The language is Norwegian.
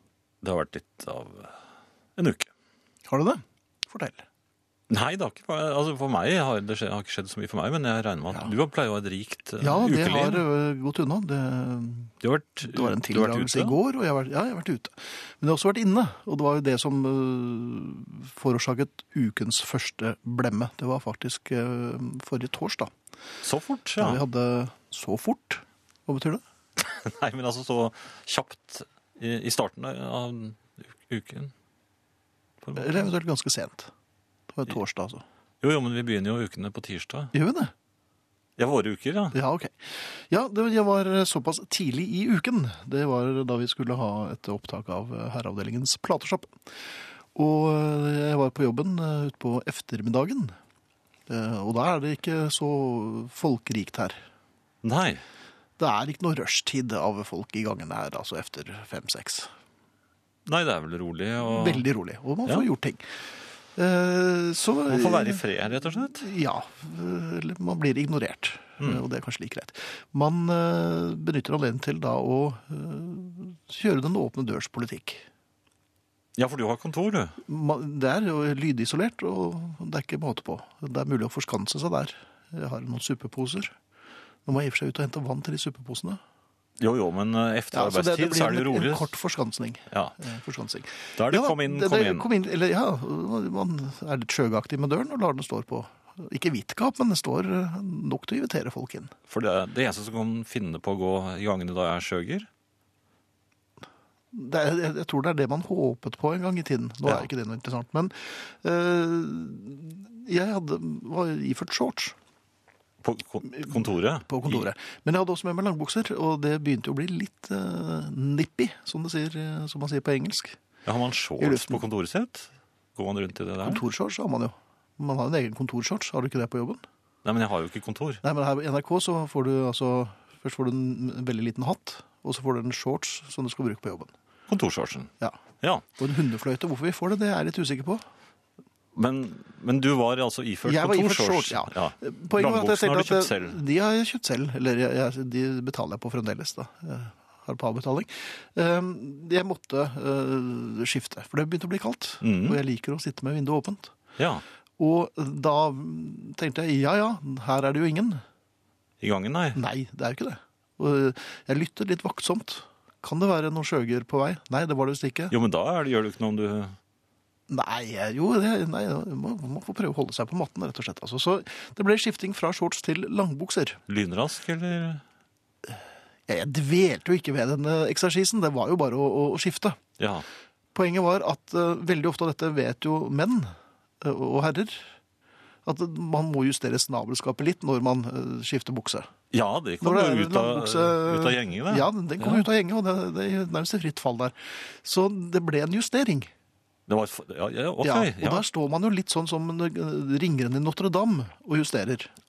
Det har vært litt av en uke. har du det? Fortell. Eh, Nei, det har ikke, altså for meg har det skje- har ikke skjedd så mye for meg, men jeg regner med at du har pleier å ha et rikt eh, Ja, det ukeliv. har ø, gått unna. Det, Du har vært, det var en du har vært tildragelse i ute. går, og jeg har, vært- ja, jeg har vært ute. Men jeg har også vært inne, og det var jo det som ø, forårsaket ukens første blemme. Det var faktisk ø, forrige torsdag. Så fort, Da ja. vi hadde så fort. Hva betyr det? Nei, men altså så kjapt i, i starten av u- uken. på en måte. Eller eventuelt ganske sent. Det var torsdag, altså. Jo, jo, men vi begynner jo ukene på tirsdag. Gjør vi det? Ja, våre uker, ja. Ja, ok. Ja, det jeg var eh, såpass tidlig i uken. Det var da vi skulle ha et opptak av eh, herreavdelingens platesjapp. Og jeg var på jobben eh, ut på eftermiddagen. Eh, Og da er det ikke så folkrikt her. Nei. Det er ikke noe rushtid av folk i gangene her, altså etter fem-seks. Nei, det er vel rolig og Veldig rolig, og man Ja. får gjort ting. Eh, Så Man får være i fred, rett og slett. Ja, eller man blir ignorert, Mm. eh, og det er kanskje like greit. Man eh, benytter anledningen til da å eh, kjøre den åpne dørs politikk. Ja, for du har kontor, du. Man- Det er jo lydisolert, og det er ikke måte på. Det er mulig å forskanse seg der. Jeg har noen suppeposer. Nå må jeg i og for seg ut og hente vann til de suppeposene. Jo, jo, men eh, etter Ja, så arbeidstid så, er det jo en, rolig. en kort forskansning. Ja. Eh, forskansing. Da er det Ja da, kom inn, det- kom det- inn. Kom inn eller, ja, man er litt sjøgaktig med døren og lar den stå på. Ikke hvitt gap, men det står eh, nok til å invitere folk inn. For det, det eneste som kan finne på å gå i gangene da jeg er skjøger det er, jeg, jeg tror det er det man håpet på en gang i tiden. Nå Ja. er ikke det noe interessant, men eh, jeg hadde, var iført shorts på kon- kontoret på kontoret. Men jeg hadde også med meg langbukser, og det begynte jo å bli litt eh, nippy, som, det sier, eh, som man sier på engelsk. Ja, har man I shorts luften. på kontoret sitt? Går man rundt i det der? Kontorshorts har man jo. Man har en egen kontorshorts, har du ikke det på jobben? Nei, men jeg har jo ikke kontor. Nei, men her på NRK så får du altså, først får du en veldig liten hatt, og så får du en shorts som du skal bruke på jobben. Kontorshortsen. Ja. Ja. Og en hundefløyte, hvorfor vi får det, det er jeg litt usikker på. Men, men du var altså iført Jeg var iført kontorshorts? shorts, ja. ja. Poenget var at jeg tenkte Langbuksene har du at kjøpt eh, selv. De har jeg kjøpt selv. Eller jeg, jeg, de betaler jeg på fremdeles, da. Jeg har på avbetaling. Eh, Jeg måtte eh, skifte, for det begynte å bli kaldt. Mhm. Og jeg liker å sitte med vinduet åpent. Ja. Og da mm, tenkte jeg ja ja, her er det jo ingen. I gangen, nei. Nei, det er jo ikke det. Og eh, jeg lytter litt vaktsomt. Kan det være noen sjøger på vei? Nei, det var det visst ikke. Jo, men da er det, gjør du ikke noe om du Nei, jo, det, nei man, man får prøve å holde seg på matten, rett og slett. Altså, så det ble skifting fra shorts til langbukser. lynrask, eller Ja, Jeg dvelte jo ikke ved denne eksersisen, det var jo bare å, å, å skifte. Ja. Poenget var at eh, veldig ofte, og dette vet jo menn eh, og herrer, at man må justere snabelskapet litt når man eh, skifter bukse. Ja, det Når kommer det er jo ut, av- langbukse- ut av gjengene. Ja, den den kom ut av gjengen, og det, det er nærmest et fritt fall der. Så det ble en justering. Det var, et- ja, ja, ok. Ja, Ja, og der står man jo litt sånn som eh, ringeren i Notre-Dame og justerer.